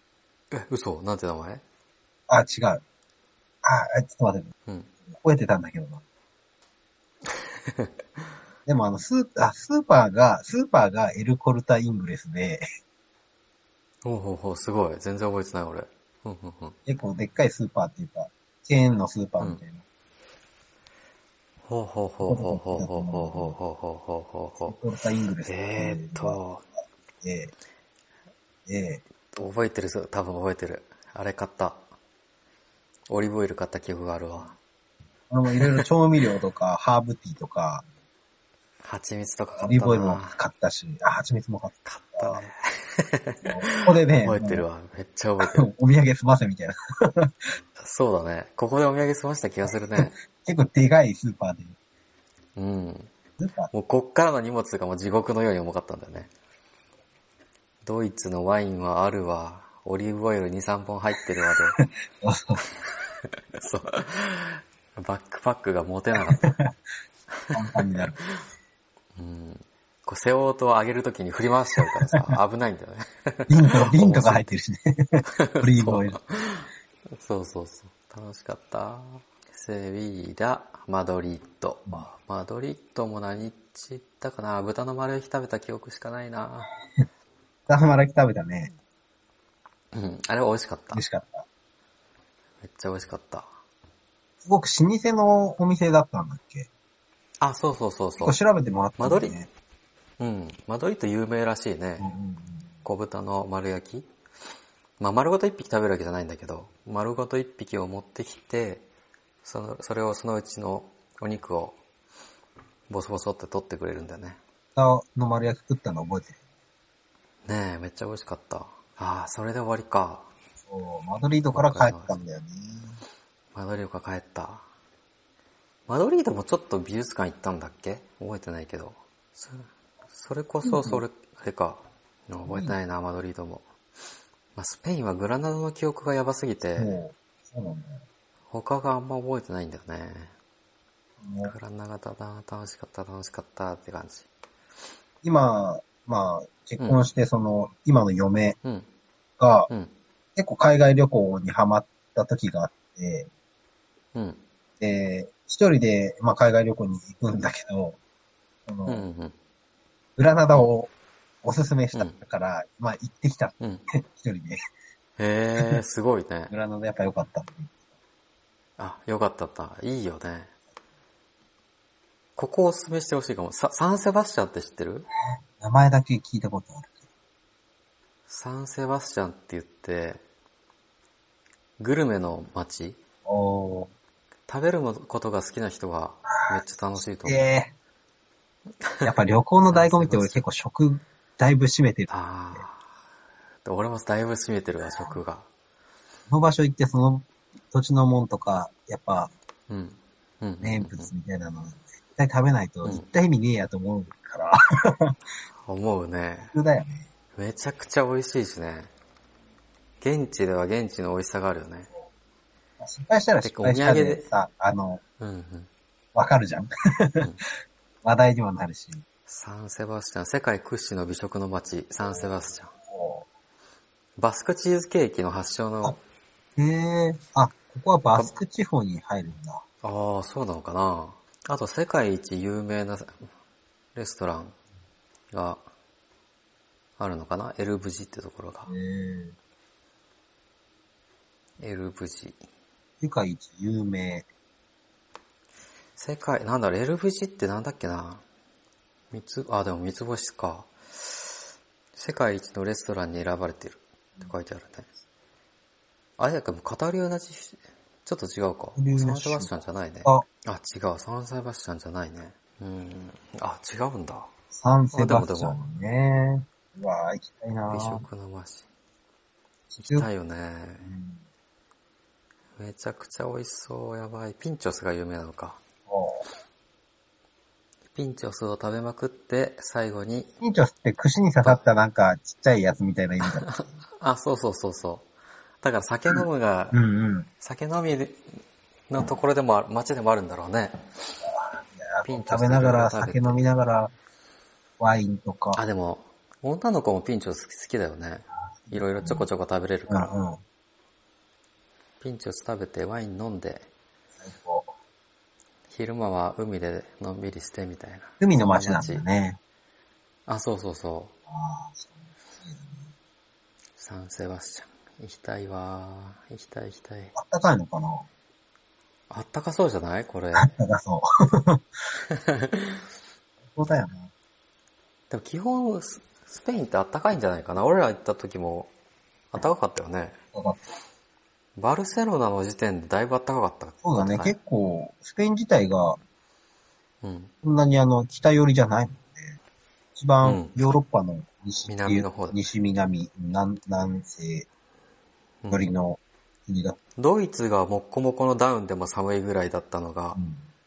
え、嘘なんて名前あ、違う。あ、あちょっと待って、うん。覚えてたんだけどな。 でもあの、スー、あ、スーパーが、スーパーがエルコルタイングレスで、ほうほうほう、すごい。全然覚えてない俺。うんうんうん。結構でっかいスーパーっていうか、チェーンのスーパーみたいな。ほうほうほうほうほうほうほうほうほうほうほうほうエルコルタイングレスってえーいっうのと、があって。えええ覚えてるぞ、多分覚えてる。あれ買った。オリーブオイル買った記憶があるわ。俺もいろいろ調味料とか、ハーブティーとか、蜂蜜とかオ買リっーたブオイルもな。買ったし、あ、蜂蜜も買っ買ったね。たよ。ここでね、覚えてるわ。めっちゃ覚えてる。 お土産済ませみたいな。そうだね。ここでお土産済ました気がするね。結構でかいスーパーで。うん。スーパーもうこっからの荷物がもう地獄のように重かったんだよね。ドイツのワインはあるわ。オリーブオイル2、3本入ってるわそうで。そう。バックパックが持てなかった。パンパンになる。うん。こう背負うと上げるときに振り回しちゃうから さ、危ないんだよね。瓶と、瓶とか入ってるしね。オリーブオイル。そうそうそう。楽しかった。セビーラ、マドリッド。マドリッドも何日行ったかな豚の丸焼き食べた記憶しかないな。ダハマラキ食べたね。うん。あれは美味しかった。美め味しかった。っちゃ美味しかった。すごく老舗のお店だったんだっけあ、そうそうそうそうこれ。調べてもらったんだよね。うん。マドリッド有名らしいね。うんうんうん小豚の丸焼き。まあ、丸ごと一匹食べるわけじゃないんだけど、丸ごと一匹を持ってきて、その、それをそのうちのお肉を、ボソボソって取ってくれるんだよね。豚の丸焼き食ったの覚えてる。ねえ、めっちゃ美味しかった。ああ、それで終わりか。そう、マドリードから帰ったんだよね。マドリードから帰った。マドリードもちょっと美術館行ったんだっけ覚えてないけど。そそれこそ、それ、あれか。覚えてないな、マドリードも。まあ、スペインはグラナダの記憶がやばすぎて、もう、そうなんだよ。他があんま覚えてないんだよね。もうグラナダだな、楽しかった、楽しかったって感じ。今、まあ、結婚して、その、今の嫁うん、が、うん、結構海外旅行にハマった時があって、うん、で、一人で、まあ、海外旅行に行くんだけど、そのうん、うん、グラナダをおすすめしたうんから、まあ行ってきた、うん。一人で。へえ、すごいねグ。ラナダやっぱ良かったって。あ、よかったった。いいよね。ここをおすすめしてほしいかも。ササンセバスチャンって知ってる名前だけ聞いたことある。サンセバスチャンって言って、グルメの街お食べることが好きな人はめっちゃ楽しいとー。思う。ええやっぱ旅行の醍醐味って俺結構食、だいぶ占めてる。ああ。で俺もだいぶ占めてるわ、食が。その場所行ってその土地のもんとか、やっぱうん。うん。名物みたいなの、絶対食べないと、うん絶対意味ねえやと思う から、思うね。普通だよね。めちゃくちゃ美味しいしね。現地では現地の美味しさがあるよね。失敗したら失敗してかたお土で産でさ、あの、うんうん。わかるじゃん。 話題にもなるし。サンセバスチャン、世界屈指の美食の街、サンセバスチャン。こバスクチーズケーキの発祥の、うへえ、あ、ここはバスク地方に入るんだ。ああ、そうなのかな。あと世界一有名なレストランがあるのかなエルブジってところがへ。え。エルブジ。世界一有名。世界、なんだろう、エルブジってなんだっけな三つ、あ、でも三つ星か。世界一のレストランに選ばれてるって書いてあるね。あれだっけ、もうカタリオナチ、ちょっと違うか。リオサナンチセバスチャンじゃないね。あ、あ、違う、サンセバスチャンじゃないね。うん。あ、違うんだ。サンセバスチャンね。うわぁ、行きたいな美ぁ。食の街。美だよね。うんめちゃくちゃ美味しそう、やばい。ピンチョスが有名なのか。おうピンチョスを食べまくって、最後に、ピンチョスって串に刺さったなんかちっちゃいやつみたいな意味だ。あ、そうそうそうそう。だから酒飲むがう、んうん。酒飲みのところでもある、街でもあるんだろうね。ピンチョス食べながら、食べて酒飲みながら、ワインとか。あ、でも、女の子もピンチョス好きだよね。いろいろちょこちょこ食べれるうかんら。うん。ピンチョス食べてワイン飲んで、最高。昼間は海でのんびりしてみたいな。海の街なんだよね。あ、そうそうそう。あーサンセバスチャン。行きたいわー。行きたい行きたい。あったかいのかなあったかそうじゃない これ。あったかそう。そうだよね。でも基本ス、スペインってあったかいんじゃないかな俺ら行った時も、あったかかったよね。そうだバルセロナの時点でだいぶあったかかった。そうだね。はい結構、スペイン自体がうん。そんなにあの、北寄りじゃないもんね。一うん番ヨーロッパの西、南の方だ西南、南、南西うん寄りの国だっドイツがもっこもこのダウンでも寒いぐらいだったのがた。う、ん